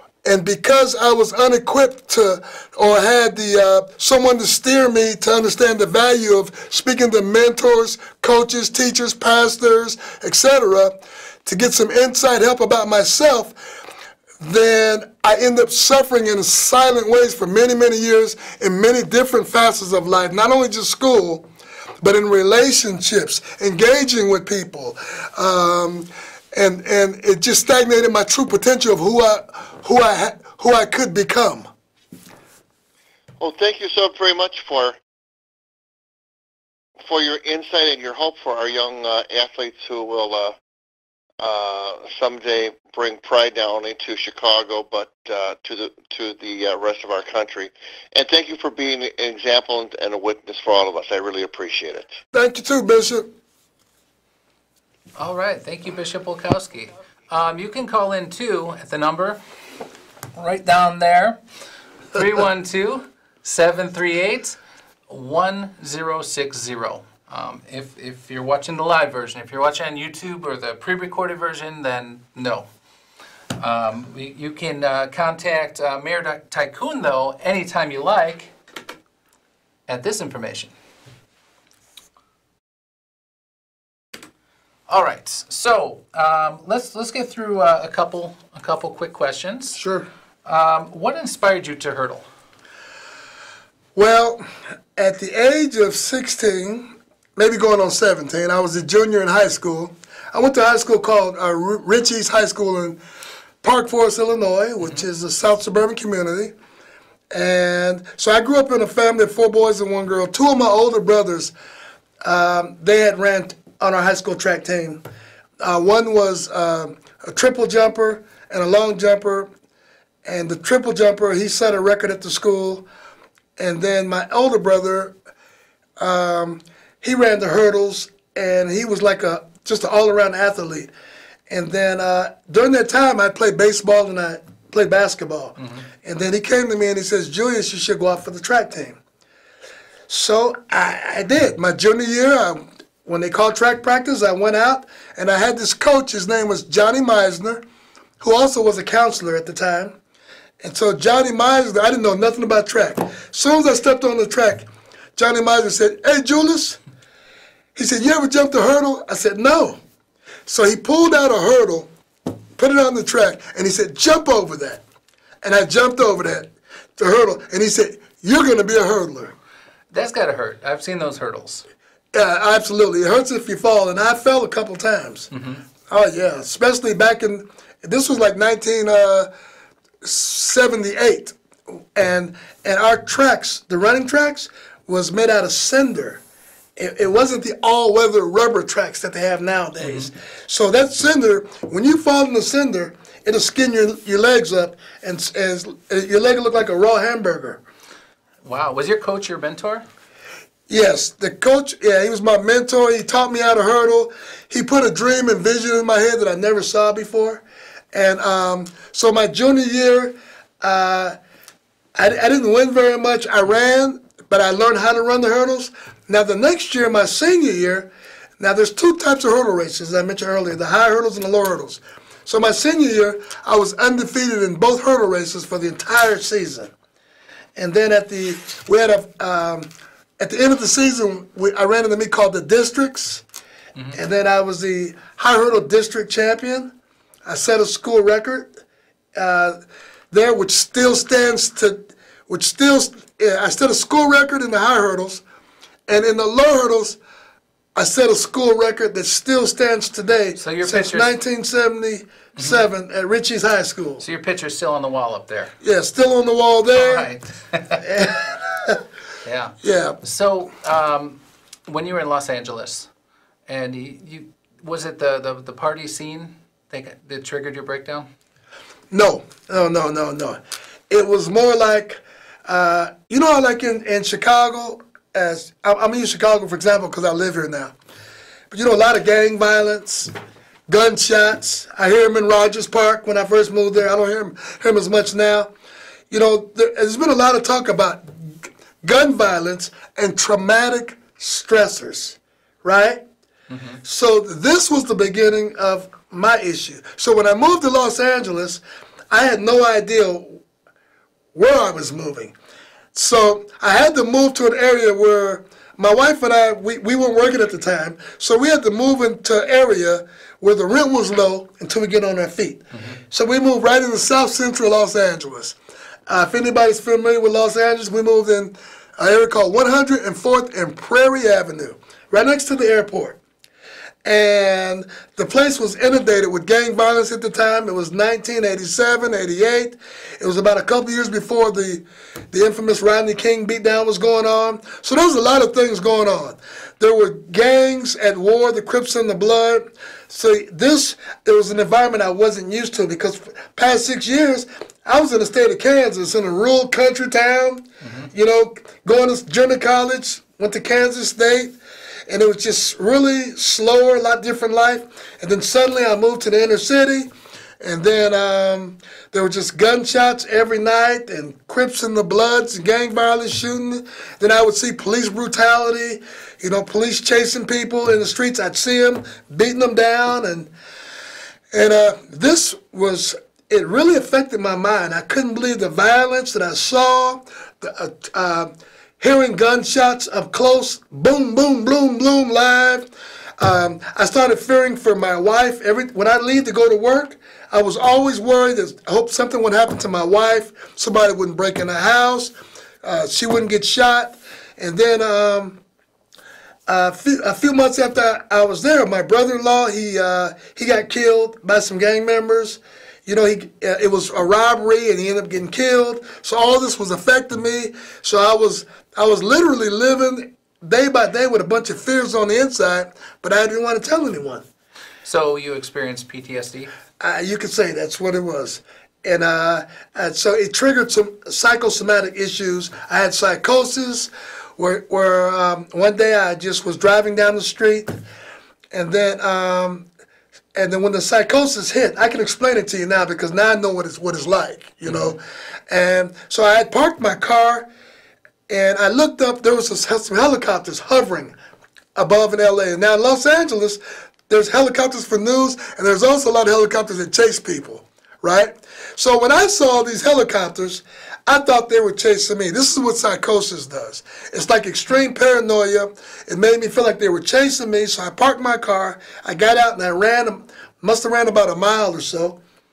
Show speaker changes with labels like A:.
A: and because I was unequipped to, or had the uh, someone to steer me to understand the value of speaking to mentors, coaches, teachers, pastors, etc., to get some insight help about myself, then I end up suffering in silent ways for many, many years in many different facets of life, not only just school, but in relationships, engaging with people. Um, and and it just stagnated my true potential of who I who I who I could become.
B: Well, thank you so very much for for your insight and your hope for our young uh, athletes who will uh, uh, someday bring pride not only to Chicago but uh, to the to the uh, rest of our country. And thank you for being an example and a witness for all of us. I really appreciate it.
A: Thank you too, Bishop.
C: All right. Thank you, Bishop Wilkowski. Um, you can call in too at the number right down there 312 738 1060. Um, if, if you're watching the live version, if you're watching on YouTube or the pre recorded version, then no. Um, you can uh, contact uh, Mayor Tycoon, though, anytime you like at this information. All right, so um, let's let's get through uh, a couple a couple quick questions.
A: Sure.
C: Um, what inspired you to hurdle?
A: Well, at the age of 16, maybe going on 17, I was a junior in high school. I went to a high school called uh, Rich East High School in Park Forest, Illinois, which mm -hmm. is a south suburban community. And so I grew up in a family of four boys and one girl. Two of my older brothers, um, they had ran on our high school track team. Uh, one was um, a triple jumper and a long jumper. And the triple jumper, he set a record at the school. And then my older brother, um, he ran the hurdles, and he was like a just an all-around athlete. And then uh, during that time, I played baseball and I played basketball. Mm-hmm. And then he came to me and he says, Julius, you should go out for the track team. So I, I did. My junior year, I, when they called track practice, I went out and I had this coach. His name was Johnny Meisner, who also was a counselor at the time. And so Johnny Meisner, I didn't know nothing about track. As soon as I stepped on the track, Johnny Meisner said, Hey, Julius. He said, You ever jumped a hurdle? I said, No. So he pulled out a hurdle, put it on the track, and he said, Jump over that. And I jumped over that, the hurdle, and he said, You're going to be a hurdler.
C: That's got to hurt. I've seen those hurdles.
A: Yeah, absolutely. It hurts if you fall, and I fell a couple times. Mm-hmm. Oh, yeah, especially back in, this was like 1978. Uh, and, and our tracks, the running tracks, was made out of cinder it, it wasn't the all-weather rubber tracks that they have nowadays. Mm-hmm. So that cinder, when you fall in the cinder, it'll skin your, your legs up, and, and your leg will look like a raw hamburger.
C: Wow. Was your coach your mentor?
A: Yes, the coach, yeah, he was my mentor. He taught me how to hurdle. He put a dream and vision in my head that I never saw before. And um, so my junior year, uh, I, I didn't win very much. I ran, but I learned how to run the hurdles. Now, the next year, my senior year, now there's two types of hurdle races, as I mentioned earlier, the high hurdles and the low hurdles. So my senior year, I was undefeated in both hurdle races for the entire season. And then at the, we had a, um, at the end of the season, we, I ran in the meet called the districts. Mm-hmm. And then I was the high hurdle district champion. I set a school record uh, there, which still stands to, which still, I set a school record in the high hurdles and in the low hurdles, I set a school record that still stands today so your since 1977 mm-hmm. at Rich East High School.
C: So your picture's still on the wall up there.
A: Yeah, still on the wall there.
C: All right. yeah.
A: Yeah.
C: So um, when you were in Los Angeles, and you, you was it the, the, the party scene that, that triggered your breakdown?
A: No, no, no, no, no. It was more like, uh, you know, like in, in Chicago, as I'm in Chicago, for example, because I live here now. But you know, a lot of gang violence, gunshots. I hear them in Rogers Park when I first moved there. I don't hear them, hear them as much now. You know, there, has been a lot of talk about gun violence and traumatic stressors, right? Mm-hmm. So this was the beginning of my issue. So when I moved to Los Angeles, I had no idea where I was moving. So I had to move to an area where my wife and I, we, we weren't working at the time, so we had to move into an area where the rent was low until we get on our feet. Mm-hmm. So we moved right into South Central Los Angeles. Uh, if anybody's familiar with Los Angeles, we moved in an area called 104th and Prairie Avenue, right next to the airport and the place was inundated with gang violence at the time. It was 1987, 88. It was about a couple years before the, the infamous Rodney King beatdown was going on. So there was a lot of things going on. There were gangs at war, the Crips and the Blood. So this, it was an environment I wasn't used to because past six years, I was in the state of Kansas, in a rural country town, mm-hmm. you know, going to junior college, went to Kansas State and it was just really slower, a lot different life. And then suddenly I moved to the inner city, and then um, there were just gunshots every night, and Crips and the Bloods, and gang violence shooting. Then I would see police brutality, you know, police chasing people in the streets. I'd see them beating them down, and and uh, this was it really affected my mind. I couldn't believe the violence that I saw. The, uh, uh, hearing gunshots up close, boom, boom, boom, boom, live. Um, I started fearing for my wife. Every when I leave to go to work, I was always worried that I hope something would happen to my wife. Somebody wouldn't break in the house. Uh, she wouldn't get shot. And then um, a, few, a, few, months after I was there, my brother-in-law he uh, he got killed by some gang members. You know, he uh, it was a robbery, and he ended up getting killed. So all this was affecting me. So I was I was literally living day by day with a bunch of fears on the inside, but I didn't want to tell anyone.
C: So you experienced PTSD?
A: Uh, you could say that's what it was. And, uh, and so it triggered some psychosomatic issues. I had psychosis, where, where um, one day I just was driving down the street, and then um, and then when the psychosis hit, I can explain it to you now because now I know what it's what it's like, you know. Mm-hmm. And so I had parked my car, and I looked up. There was some helicopters hovering above in L.A. And now in Los Angeles, there's helicopters for news, and there's also a lot of helicopters that chase people, right? So when I saw these helicopters, I thought they were chasing me. This is what psychosis does. It's like extreme paranoia. It made me feel like they were chasing me. So I parked my car. I got out and I ran, must have ran about a mile or so.